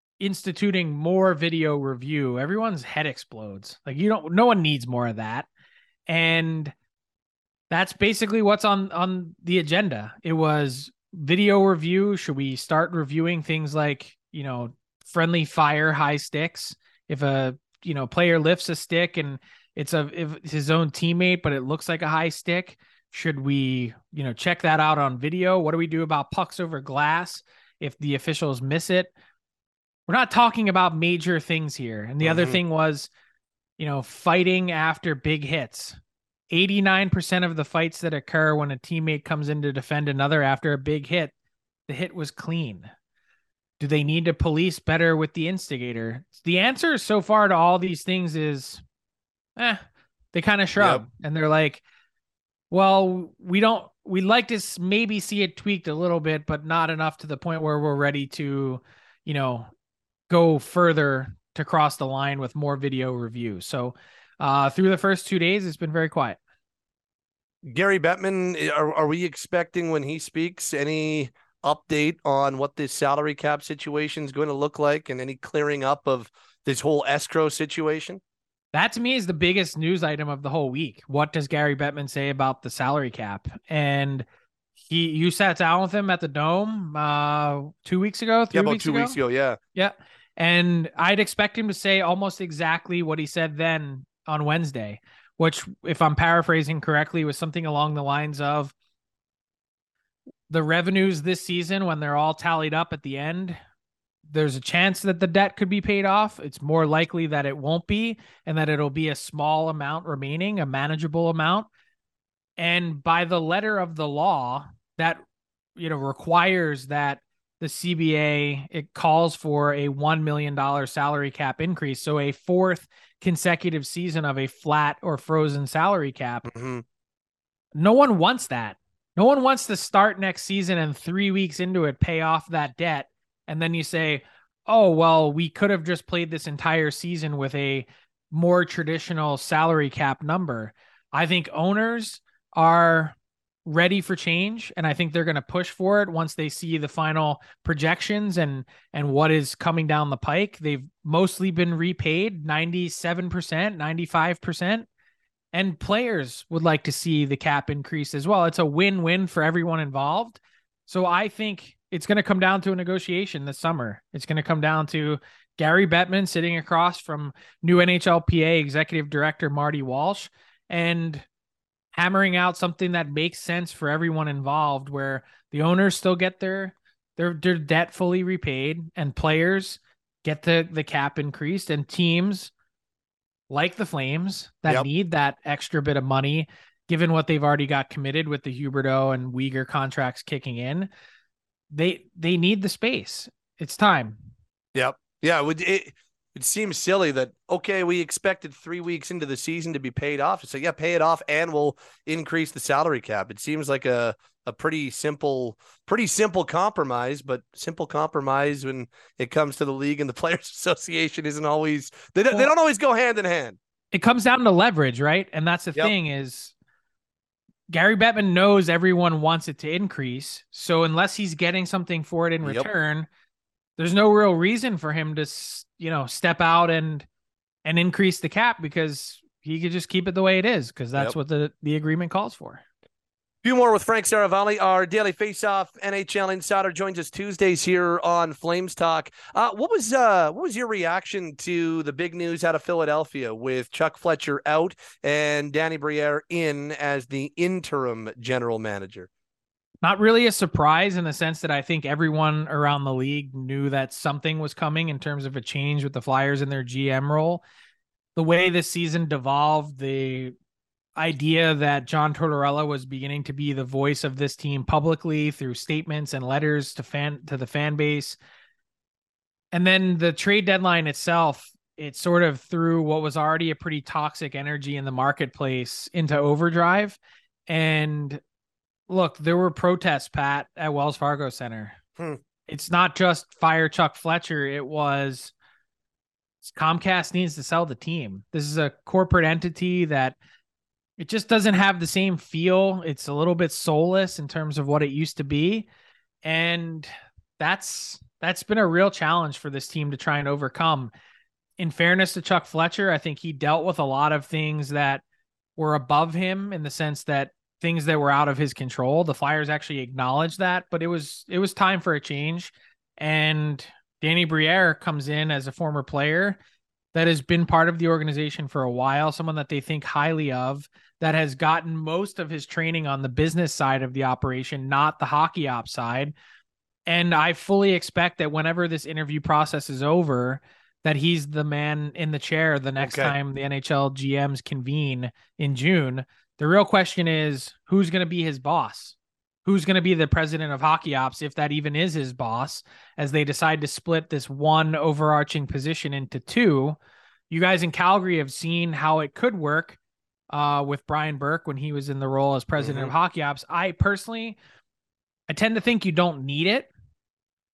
instituting more video review, everyone's head explodes. Like you don't no one needs more of that. And that's basically what's on on the agenda. It was video review. Should we start reviewing things like, you know, friendly fire high sticks? If a, you know, player lifts a stick and it's a if it's his own teammate, but it looks like a high stick. Should we, you know, check that out on video? What do we do about pucks over glass if the officials miss it? We're not talking about major things here. And the other Mhm. thing was, you know, fighting after big hits. 89% of the fights that occur when a teammate comes in to defend another after a big hit, the hit was clean. Do they need to police better with the instigator? The answer so far to all these things is eh, they kind of shrug and they're like, well, we don't, we'd like to maybe see it tweaked a little bit, but not enough to the point where we're ready to, you know, go further to cross the line with more video review. So, uh, through the first two days, it's been very quiet. Gary Bettman, are, are we expecting when he speaks any update on what this salary cap situation is going to look like and any clearing up of this whole escrow situation? That to me is the biggest news item of the whole week. What does Gary Bettman say about the salary cap? And he, you sat down with him at the dome uh, two weeks ago, three yeah, about weeks two ago. weeks ago. Yeah. Yeah. And I'd expect him to say almost exactly what he said then on Wednesday, which, if I'm paraphrasing correctly, was something along the lines of the revenues this season, when they're all tallied up at the end, there's a chance that the debt could be paid off. It's more likely that it won't be, and that it'll be a small amount remaining, a manageable amount. And by the letter of the law, that you know requires that the CBA it calls for a one million dollar salary cap increase, so a fourth consecutive season of a flat or frozen salary cap. hmm No one wants that. No one wants to start next season and three weeks into it pay off that debt, and then you say, "Oh well, we could have just played this entire season with a more traditional salary cap number. I think owners are ready for change and I think they're going to push for it once they see the final projections and and what is coming down the pike. They've mostly been repaid 97%, 95% and players would like to see the cap increase as well. It's a win-win for everyone involved. So I think it's going to come down to a negotiation this summer. It's going to come down to Gary Bettman sitting across from new NHLPA executive director Marty Walsh and hammering out something that makes sense for everyone involved where the owners still get their their their debt fully repaid and players get the the cap increased and teams like the Flames that Yep. need that extra bit of money given what they've already got committed with the Huberdeau and Weegar contracts kicking in they they need the space it's time Yep. Yeah. It it, seems silly that okay, we expected three weeks into the season to be paid off. So yeah, pay it off and we'll increase the salary cap. It seems like a a pretty simple, pretty simple compromise, but simple compromise when it comes to the league and the players association isn't always they don't, they don't always go hand in hand. it comes down to leverage, right? And that's the Yep. thing is Gary Bettman knows everyone wants it to increase. So unless he's getting something for it in Yep. return, there's no real reason for him to, you know, step out and and increase the cap because he could just keep it the way it is because that's Yep. what the the agreement calls for. A few more with Frank Seravalli, our daily face-off NHL insider, joins us Tuesdays here on Flames Talk. Uh, what was uh, what was your reaction to the big news out of Philadelphia with Chuck Fletcher out and Danny Briere in as the interim general manager? Not really a surprise in the sense that I think everyone around the league knew that something was coming in terms of a change with the Flyers in their GM role. The way this season devolved, the idea that John Tortorella was beginning to be the voice of this team publicly through statements and letters to fan to the fan base. And then the trade deadline itself, it sort of threw what was already a pretty toxic energy in the marketplace into overdrive. And look, there were protests, Pat, at Wells Fargo Center. Hmm. It's not just fire Chuck Fletcher. It was Comcast needs to sell the team. This is a corporate entity that it just doesn't have the same feel. It's a little bit soulless in terms of what it used to be. And that's that's been a real challenge for this team to try and overcome. In fairness to Chuck Fletcher, I think he dealt with a lot of things that were above him in the sense that things that were out of his control. The Flyers actually acknowledged that, but it was it was time for a change. And Danny Briere comes in as a former player that has been part of the organization for a while, someone that they think highly of, that has gotten most of his training on the business side of the operation, not the hockey ops side. And I fully expect that whenever this interview process is over, that he's the man in the chair the next Okay. time the NHL GMs convene in June. The real question is who's going to be his boss? Who's going to be the president of hockey ops, if that even is his boss, as they decide to split this one overarching position into two? You guys in Calgary have seen how it could work uh, with Brian Burke when he was in the role as president Mhm. of hockey ops. I personally, I tend to think you don't need it.